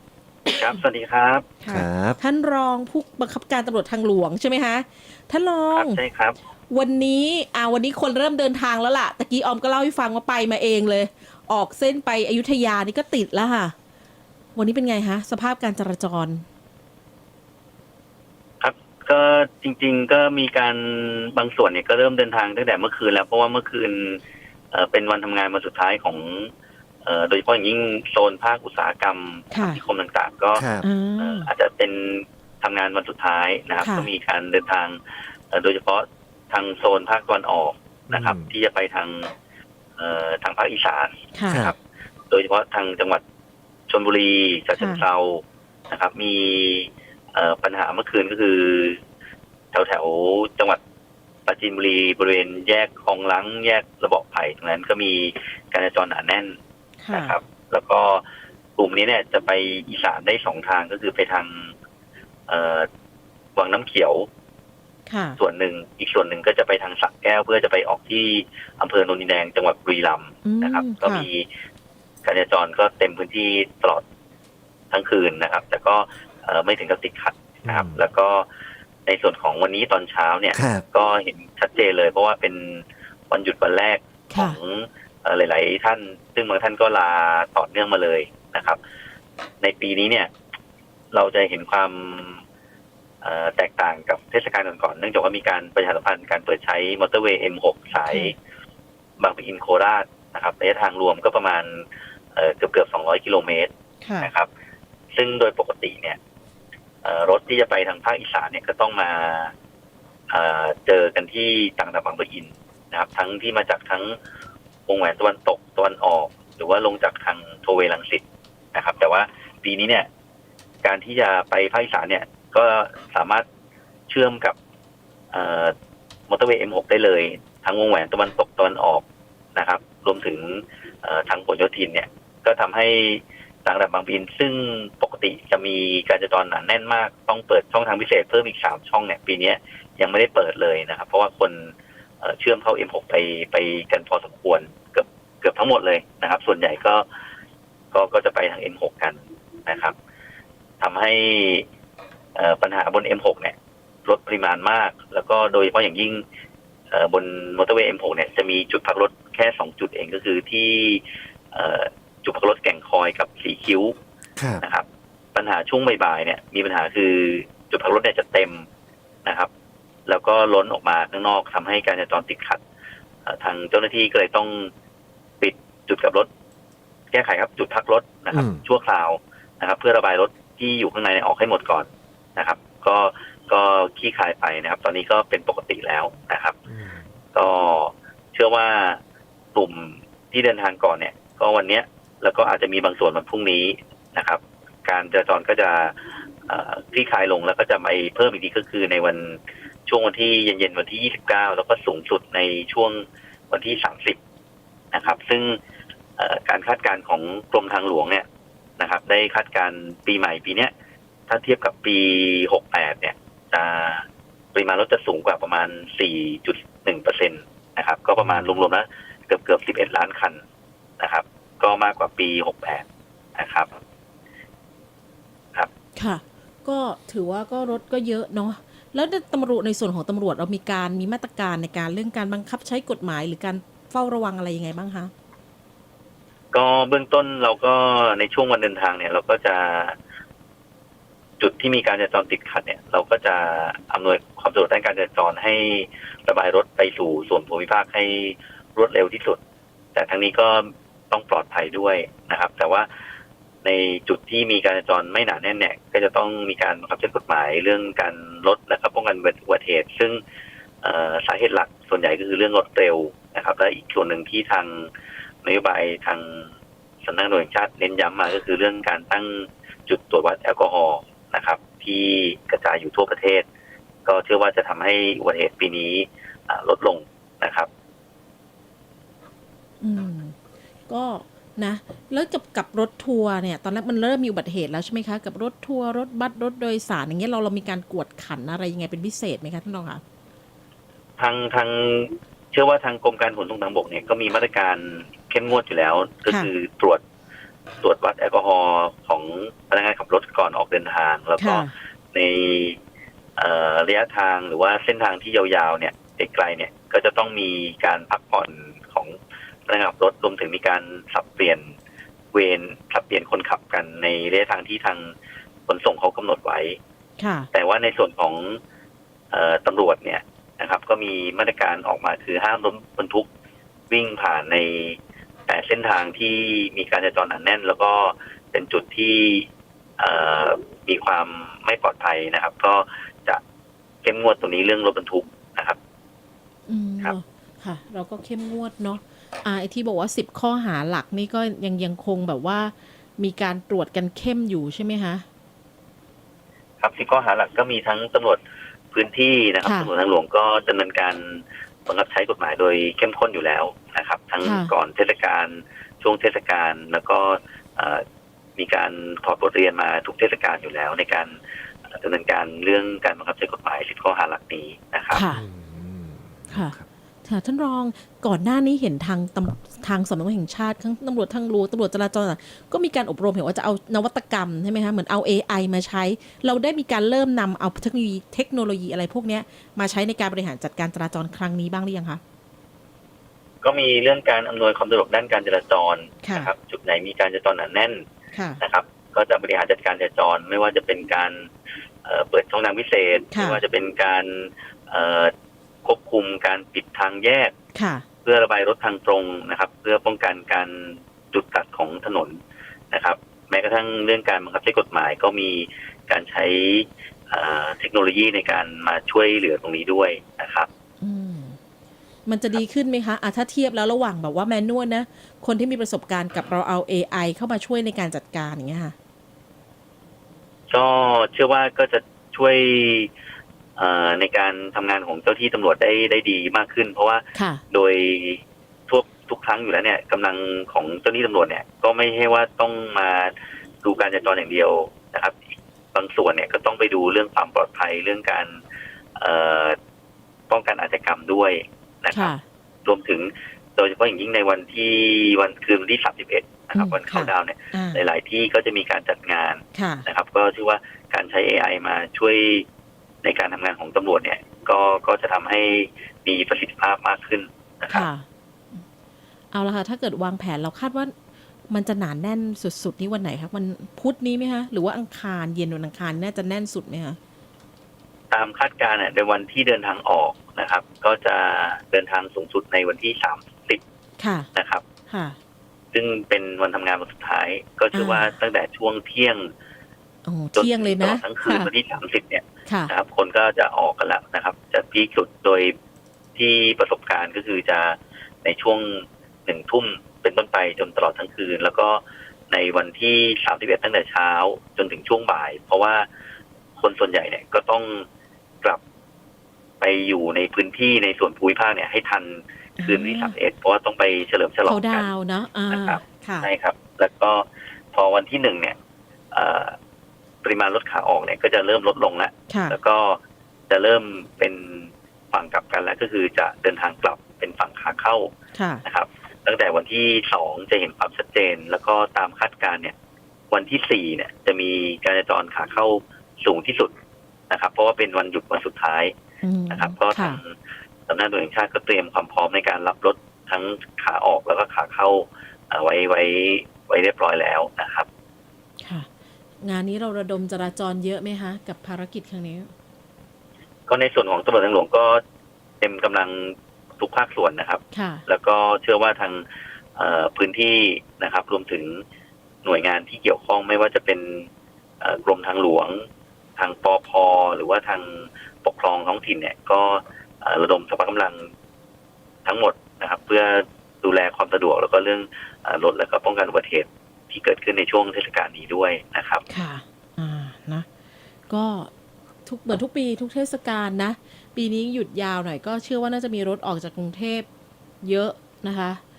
ครับ สวัสดีครับ ค่ะครับ ท่านรองผู้บังคับการตำรวจทางหลวงใช่ไหมคะท่านรอครังบใช่ครับ วันนี้อ่าวันนี้คนเริ่มเดินทางแล้วล่ะตะกี้ออมก็เล่าให้ฟังว่าไปมาเองเลย ออกเส้นไปอยุธยานี่ก็ติดแล้วค่ะ วันนี้เป็นไงคะสภาพการจราจร ครับ ก็จริง ๆ ก็มีการบางส่วนเนี่ยก็เริ่มเดินทางตั้งแต่เมื่อคืนแล้ว เพราะว่าเมื่อคืน เอ่อเป็นวันทำงานวันสุดท้ายของเอ่อโดยเฉพาะอย่างยิ่งโซนภาคอุตสาหกรรมค่ะนิคมต่างๆ ก็ครับอ่เอ่อาอาจจะเป็นทำงานวันสุดท้ายนะครับค่ะก็มีการเดินทางเอ่อโดยเฉพาะทางโซนภาคตะวันออกนะครับอืมที่จะไปทางเอ่อทางภาคอีสานค่ะครับ โดยเฉพาะทางจังหวัดชลบุรีฉะเชิงเทรานะครับ มีเอ่อปัญหาเมื่อคืนก็คือ แถวแถวๆจังหวัด ปราจีนบุรีบริเวณแยกคลองลังแยกระเบอกไผ่ตรงนั้นก็มีการจราจรหนาแน่นค่ะนะครับ แล้วก็กลุ่มนี้เนี่ยจะไปอีสานได้สองทางก็คือไปทางเอ่อวังน้ำเขียวค่ะส่วนหนึ่งอีกส่วนหนึ่งก็จะไปทางสักแก้วเพื่อจะไปออกที่อำเภอโนนดินแดงจังหวัดบุรีรัมย์อืมนะครับ ก็ค่ะมีการจราจรก็เต็มพื้นที่ตลอดทั้งคืนนะครับ แต่ก็เอ่อไม่ถึงกับติดขัดนะครับอืมแล้วก็ ในส่วนของวันนี้ตอนเช้าเนี่ย ครับก็เห็นชัดเจนเลย เพราะว่าเป็นวันหยุดวันแรกขค่ะองเอ่อหลาย ๆ ท่าน ซึ่งบางท่านก็ลาต่อเนื่องมาเลยนะครับ ในปีนี้เนี่ย เราจะเห็นความเอ่อแตกต่างกับเทศกาลก่อนๆเนื่องจากว่ามีการประชาสัมพันธ์การเปิดใช้มอเตอร์เวย์ M6 สายบางปะอินโคราชนะครับระยะทางรวมก็ประมาณเอ่อเกือบเกือบๆ200 กิโลเมตร ค่ะ นะครับ ซึ่งโดยปกติเนี่ยเอ่อ รถที่จะไปทางภาคอีสานเนี่ยก็ต้องมาเจอกันที่ต่างระบางปะอินนะครับ ทั้งที่มาจากทั้งวงแหวนตะวันตกตะวันออก หรือว่าลงจากทางโทเวลังสิตนะครับ แต่ว่าปีนี้เนี่ย การที่จะไปภาคอีสานเนี่ย ก็สามารถเชื่อมกับมอเตอร์เวย์ M6 ได้เลย ทั้งวงแหวนตะวันตกตะวันออกนะครับ รวมถึงทางผลโยธินเนี่ย ก็ทำให้ ต่างระดับบางปะอิน ซึ่งปกติจะมีการจราจรหนาแน่นมาก ต้องเปิดช่องทางพิเศษเพิ่มอีกสามช่องเนี่ยปีนี้ยังไม่ได้เปิดเลยนะครับ เพราะว่าคนเชื่อมเข้า M6 ไปไปกันพอสมควรเกือบเกือบทั้งหมดเลยนะครับ ส่วนใหญ่ก็ก็ก็จะไปทาง M6 กันนะครับทำให้ปัญหาบน M6 เนี่ยลดปริมาณมาก แล้วก็โดยเฉพาะอย่างยิ่งบนมอเตอร์เวย์ M6 เนี่ยจะมีจุดพักรถแค่สองจุดเองก็คือที่ จุดพักรถแก่งคอยกับสีคิ้วครับนะครับ ปัญหาช่วงบ่ายๆเนี่ย มีปัญหาคือจุดพักรถเนี่ยจะเต็มนะครับ แล้วก็ล้นออกมาข้างนอกทำให้การจราจรติดขัดเอ่อทางเจ้าหน้าที่ก็เลยต้องปิดจุดกลับรถ แก้ไขครับ จุดพักรถนะครับอืมชั่วคราวนะครับ เพื่อระบายรถที่อยู่ข้างในเนี่ยออกให้หมดก่อนนะครับ ก็ก็ขี้คายไปนะครับ ตอนนี้ก็เป็นปกติแล้วนะครับอืมก็เชื่อว่ากลุ่มที่เดินทางก่อนเนี่ย ก็วันเนี้ย แล้วก็อาจจะมีบางส่วนวันพรุ่งนี้นะครับ การจราจรก็จะคลี่คลายลงแล้วก็จะไปเพิ่มอีกทีก็คือในวันช่วงวันที่เย็นๆวันที่ 29 แล้วก็สูงสุดในช่วงวันที่ 30 นะครับ ซึ่งการคาดการณ์ของกรมทางหลวงเนี่ยนะครับ ได้คาดการณ์ปีใหม่ปีเนี้ยถ้าเทียบกับปี 68 เนี่ยจะปริมาณรถจะสูงกว่าประมาณ 4.1เปอร์เซ็นตนะครับ ก็ประมาณรวมๆแล้วเกือบเกือบ 11 ล้านคันนะครับ ก็มากกว่าปี 68 นะครับ ค่ะ ก็ถือว่าก็รถก็เยอะเนาะ แล้วตำรวจในส่วนของตำรวจเรามีการมีมาตรการในการเรื่องการบังคับใช้กฎหมายหรือการเฝ้าระวังอะไรยังไงบ้างคะก็เบื้องต้นเราก็ในช่วงวันเดินทางเนี่ย เราก็จะ จุดที่มีการจราจรติดขัดเนี่ย เราก็จะอำนวยความสะดวกด้านการจราจรให้ระบายรถไปสู่ส่วนภูมิภาคให้รวดเร็วที่สุด แต่ทั้งนี้ก็ ต้องปลอดภัยด้วยนะครับ แต่ว่าในจุดที่มีการจราจรไม่หนาแน่นเนี่ยก็จะต้องมีการบังคับใช้กฎหมายเรื่องการลดและก็ป้องกันอุบัติเหตุ ซึ่งสาเหตุหลักส่วนใหญ่ก็คือเรื่องรถเร็วนะครับ และอีกส่วนหนึ่งที่ทางนโยบายทางสำนักงานตำรวจแห่งชาติเน้นย้ำมาก็คือเรื่องการตั้งจุดตรวจวัดแอลกอฮอล์นะครับ ที่กระจายอยู่ทั่วประเทศ ก็เชื่อว่าจะทำให้อุบัติเหตุปีนี้ลดลงนะครับ อืม ก็นะแล้วกับกับรถทัวร์เนี่ยตอนแรกมันเริ่มมีอุบัติเหตุแล้วใช่ไหมคะกับรถทัวร์รถบัสรถโดยสารอย่างเงี้ยเราเรามีการกวดขันอะไรยังไงเป็นพิเศษไหมคะท่านรองคะทางทางเชื่อว่าทางกรมการขนส่งทางบกเนี่ยก็มีมาตรการเข้มงวดอยู่แล้ว ก็คือตรวจตรวจวัดแอลกอฮอล์ของพนักงานขับรถก่อนออกเดินทาง แล้วก็ค่ะในเอ่อระยะทางหรือว่าเส้นทางที่ยาวๆเนี่ยไกลๆเนี่ยก็จะต้องมีการพักผ่อนของพ นักงานขับรถรวมถึงมีการสับเปลี่ยนเวรสับเปลี่ยนคนขับกันในระยะทางที่ทางขนส่งเขากำหนดไว้ ค่ะ แต่ว่าในส่วนของเออตำรวจเนี่ยนะครับ ก็มีมาตรการออกมาคือห้ามรถบรรทุกวิ่งผ่านในแต่เส้นทางที่มีการจราจรหนาแน่น แล้วก็เป็นจุดที่เอ่อมีความไม่ปลอดภัยนะครับ ก็จะเข้มงวดตรงนี้เรื่องรถบรรทุกนะครับ อืมครับค่ะ เราก็เข้มงวดเนาะ อ่าไอที่บอกว่าสิบข้อหาหลักนี่ก็ยังยังคงแบบว่า มีการตรวจกันเข้มอยู่ใช่ไหมคะ ครับที่ข้อหาหลักก็มีทั้งตำรวจพื้นที่นะครับค่ะตำรวจทางหลวงก็ดำเนินการบังคับใช้กฎหมายโดยเข้มข้นอยู่แล้วนะครับ ทั้งค่ะ ก่อนเทศกาลช่วงเทศกาลแล้วก็เอ่อมีการถอดบทเรียนมาทุกเทศกาลอยู่แล้ว ในการเอ่อดำเนินการเรื่องการบังคับใช้กฎหมายสิบข้อหาหลักนี้นะครับ ค่ะ อืมค่ะรับ ค่ะท่านรองก่อนหน้านี้เห็นทางตำทางสำนักงานแห่งชาติทั้งตำรวจทางหลวงตำรวจจราจรต่างก็มีการอบรมเห็นว่าจะเอานวัตกรรมใช่ไหมคะเหมือนเอา AI มาใช้ เราได้มีการเริ่มนำเอาเทคโนโลยีเทคโนโลยีอะไรพวกเนี้ยมาใช้ในการบริหารจัดการจราจรครั้งนี้บ้างหรือยังคะก็มีเรื่องการอำนวยความสะดวกด้านการจราจรค่ะนะครับจุดไหนมีการจราจรหนาแน่นค่ะนะครับ ก็จะบริหารจัดการจราจรไม่ว่าจะเป็นการเอ่อเปิดช่องทางพิเศษค่ะไม่ว่าจะเป็นการเอ่อ ควบคุมการปิดทางแยก ค่ะ เพื่อระบายรถทางตรงนะครับ เพื่อป้องกันการจุดตัดของถนนนะครับ แม้กระทั่งเรื่องการบังคับใช้กฎหมายก็มีการใช้เอ่อเทคโนโลยีในการมาช่วยเหลือตรงนี้ด้วยนะครับอืมมันจะดีขึ้นไหมคะอะถ้าเทียบแล้วระหว่างแบบว่าแมนนวลนะ คนที่มีประสบการณ์กับเราเอา AI เข้ามาช่วยในการจัดการอย่างเงี้ยค่ะ ก็เชื่อว่าก็จะช่วยเอ่อ ในการทำงานของเจ้าที่ตำรวจได้ได้ดีมากขึ้น เพราะว่าค่ะโดยทุกทุกครั้งอยู่แล้วเนี่ยกำลังของเจ้าหน้าที่ตำรวจเนี่ยก็ไม่ใช่ว่าต้องมาดูการจราจรอย่างเดียวนะครับ บางส่วนเนี่ยก็ต้องไปดูเรื่องความปลอดภัยเรื่องการเอ่อป้องกันอาชญากรรมด้วยนะครับค่ะรวมถึงโดยเฉพาะอย่างยิ่งในวันที่วันคืนวันที่31นะครับอืมวันเข้าค่ะดาวน์เนี่ยอ่าหลาย ๆ ที่ก็จะมีการจัดงานค่ะนะครับ ก็ชื่อว่าการใช้ AI มาช่วย ในการทำงานของตำรวจเนี่ย ก็ก็จะทำให้มีประสิทธิภาพมากขึ้นนะครับค่ะเอาละค่ะ ถ้าเกิดวางแผนเราคาดว่ามันจะหนานแน่นสุดๆ นี้วันไหนคะมันพุธนี้ไหมคะหรือว่าอังคารเย็นวันอังคารน่าจะแน่นสุดไหมคะตามคาดการณ์เนี่ยในวันที่เดินทางออกนะครับ ก็จะเดินทางสูงสุดในวันที่30ค่ะนะครับ ค่ะ ซึ่งเป็นวันทำงานวันสุดท้าย ก็เชื่อว่าอ่าตั้งแต่ช่วงเที่ยง โอ้จนเที่ยงเลยตนะลอดทั้งคืนค่ะวันที่30เนี่ยค่ะ นะครับ คนก็จะออกกันแล้วนะครับ จะพีคสุดโดยที่ประสบการณ์ก็คือจะในช่วงหนึ่งทุ่มเป็นต้นไปจนตลอดทั้งคืน แล้วก็ในวันที่31ตั้งแต่เช้าจนถึงช่วงบ่าย เพราะว่าคนส่วนใหญ่เนี่ยก็ต้องกลับไปอยู่ในพื้นที่ในส่วนภูมิภาคเนี่ยให้ทันคืนที่31เพราะว่าต้องไปเฉลิมฉลองเขากัดาน วน์เนาะอ่านะครับ ค่ะ ใช่ครับ แล้วก็พอวันที่หนึ่งเนี่ยเอ่อป ริมาณรถขาออกเนี่ยก็จะเริ่มลดลงแล้วค่ะแล้วก็จะเริ่มเป็นฝั่งกลับกันแล้วก็คือจะเดินทางกลับเป็นฝั่งขาเข้าค่ะนะครับ ตั้งแต่วันที่สองจะเห็นความชัดเจน แล้วก็ตามคาดการณ์เนี่ย วันที่สี่เนี่ย จะมีการจราจรขาเข้าสูงที่สุดนะครับ เพราะว่าเป็นวันหยุดวันสุดท้ายอืมนะครับ ก็ค่ะทางสำนักงานตำรวจแห่งชาติก็เตรียมความพร้อมในการรับรถทั้งขาออกแล้วก็ขาเข้าเอ่อไว้ไว้ไว้เรียบร้อยแล้วนะครับค่ะ งานนี้เราระดมจราจรเยอะไหมคะกับภารกิจครั้งนี้ ก็ในส่วนของตำรวจทางหลวงก็เต็มกำลังทุกภาคส่วนนะครับ ค่ะ แล้วก็เชื่อว่าทางเอ่อพื้นที่นะครับ รวมถึงหน่วยงานที่เกี่ยวข้องไม่ว่าจะเป็นเอ่อกรมทางหลวง ทางปอพหรือว่าทางปกครองท้องถิ่นเนี่ย ก็เอ่อระดมสรรพกำลังทั้งหมดนะครับ เพื่อดูแลความสะดวกแล้วก็เรื่องเอ่อลดและก็ป้องกันอุบัติเหตุ ที่เกิดขึ้นในช่วงเทศกาลนี้ด้วยนะครับ ค่ะ อ่า นะ ก็ทุกเหมือนทุกปีทุกเทศกาลนะ ปีนี้หยุดยาวหน่อยก็เชื่อว่าน่าจะมีรถออกจากกรุงเทพเยอะนะคะ